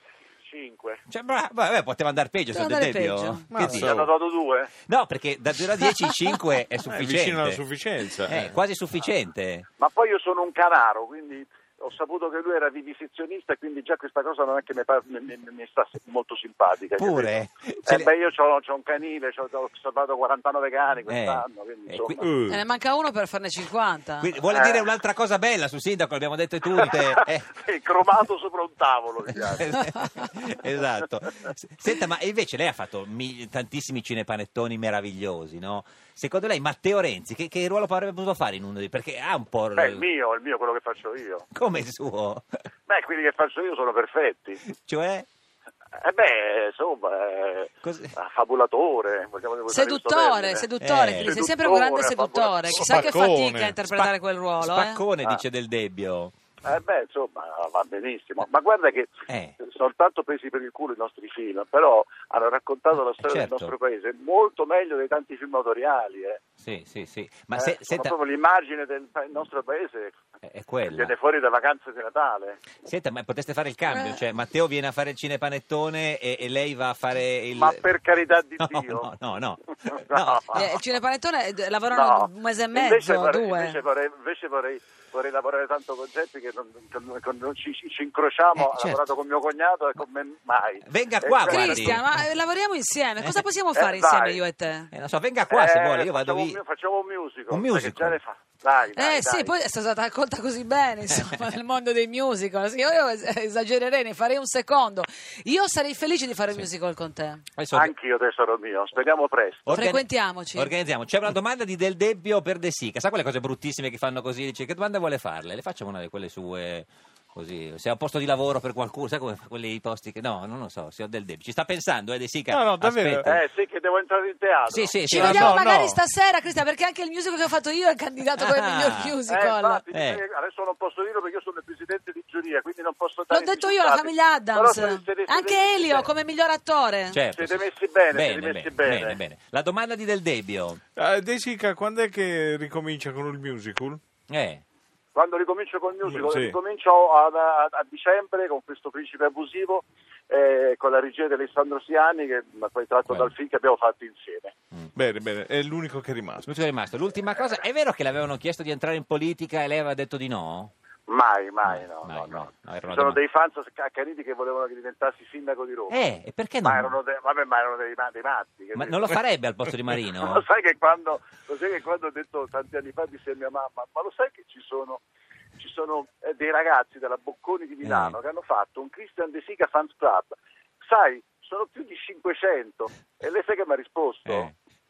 5. Cioè, bra- vabbè, poteva andare peggio, Poteva sono del andare Debbio. peggio. Che Ma dici? Ci Ah, hanno dato due? No, perché da 0 a 10 5 è Eh, è sufficiente. vicino alla sufficienza. Eh, eh. quasi sufficiente. Ma poi io sono un canaro, quindi ho saputo che lui era vivisezionista, quindi già questa cosa non è che mi, par- mi- mi- mi sta molto simpatica. Pure? Eh, capito? Ce Eh, le- beh, io c'ho, c'ho un canile, c'ho- ho salvato 49 cani quest'anno, Eh, quindi eh, insomma... qui- Ne Eh, manca uno per farne 50. Quindi vuole Eh. dire un'altra cosa bella sul sindaco, l'abbiamo detto tutte. Eh. Sì, cromato sopra un tavolo. si chiama. esatto. S- Senta, ma invece lei ha fatto mi- tantissimi cinepanettoni meravigliosi, no? Secondo lei Matteo Renzi che, che ruolo avrebbe potuto fare in uno di perché ha un po' Beh, il mio, il mio, quello che faccio io. come il suo, Beh, quelli che faccio io sono perfetti. cioè Eh beh, insomma, eh, Così. affabulatore. vogliamo usare questo Seduttore, termine. seduttore, Eh. Chris, sei sempre un grande seduttore. Seduttore, Chissà che Spaccone. fatica a interpretare quel ruolo, eh. Spaccone eh? dice del Debbio. Eh beh, insomma, va benissimo. Ma guarda che Eh. soltanto presi per il culo i nostri film, però hanno raccontato la storia certo. del nostro paese molto meglio dei tanti film autoriali. eh. Sì, sì, sì. Ma Eh, se- sono senta, proprio l'immagine del pa- nostro paese È- è quella. Viene fuori da vacanze di Natale. Senta, ma potreste fare il Eh. cambio? Cioè, Matteo viene a fare il cinepanettone e, e lei va a fare il... Ma per carità di No, Dio. no, no, no. No. Eh, il cinepanettone eh, lavorano No. un mese e Invece mezzo, vorrei- due. Invece, vorrei, invece vorrei- vorrei lavorare tanto con gente che non, con- con- non ci, ci- ci incrociamo. Eh, ha certo. lavorato con mio cognato e con me mai. Venga E qua, cioè- guardi. Cristian, ma eh, lavoriamo insieme, cosa possiamo Eh, dai. fare insieme io e te? Eh, non so, venga qua se Eh, vuole, io vado facciamo lì. un- Facciamo un musical. Un perché musical. già ne fa- Dai, dai, Eh sì, dai. poi è stata raccolta così bene, insomma, nel mondo dei musical. Sì, Io es- esagererei, ne farei un secondo. Io sarei felice di fare un musical con te. Adesso- Anch'io tesoro mio, speriamo presto. Organi- Frequentiamoci. Organizziamo. C'è una domanda di Del Debbio per De Sica. Sa quelle cose bruttissime che fanno così? Dice che domanda vuole farle? Le facciamo una di quelle sue. Così, se ha un posto di lavoro per qualcuno, sai come quelli posti che. No, non lo so, signor Del Debbio. Ci sta pensando, eh, De Sica? No, no, davvero. Aspetta. Eh sì che devo entrare in teatro. Sì, Eh, sì, Ci sì. no, vediamo no, magari no. stasera, Cristian, perché anche il musical che ho fatto io è candidato come Ah. miglior Eh, musical. infatti, Eh. Adesso non posso dirlo perché io sono il presidente di giuria, quindi non posso L'ho dare detto i io, la risultati. famiglia Però Adams. se- se- se- Anche se- Elio come miglior attore. Certo, Siete sì, messi sì. bene, Bene, siete messi bene, bene. bene. La domanda di Del Debbio. Eh, De Sica, quando è che ricomincia con il musical? Eh. Quando ricomincio col musical, Sì. ricomincio a, a- a dicembre con questo principe abusivo, eh, con la regia di Alessandro Siani, che ma poi tratto Bello. dal film che abbiamo fatto insieme. Bene, bene, è l'unico che è rimasto. L'ultimo è rimasto. L'ultima cosa, è vero che le avevano chiesto di entrare in politica e lei aveva detto di no? Mai, mai, no, Mai, no, mai. no. No, era una domanda. Ci sono dei fans accaniti che volevano che diventassi sindaco di Roma. Eh, e perché Ma erano, no? dei, vabbè, ma erano dei, ma- dei matti. che- Ma non lo farebbe al posto di Marino? Lo sai che quando, lo sai che quando ho detto tanti anni fa disse a mia mamma, ma lo sai che ci sono, ci sono eh, dei ragazzi della Bocconi di Milano Eh. che hanno fatto un Christian De Sica Fans Club? Sai, sono più di 500. E lei sai che mi ha risposto? Eh.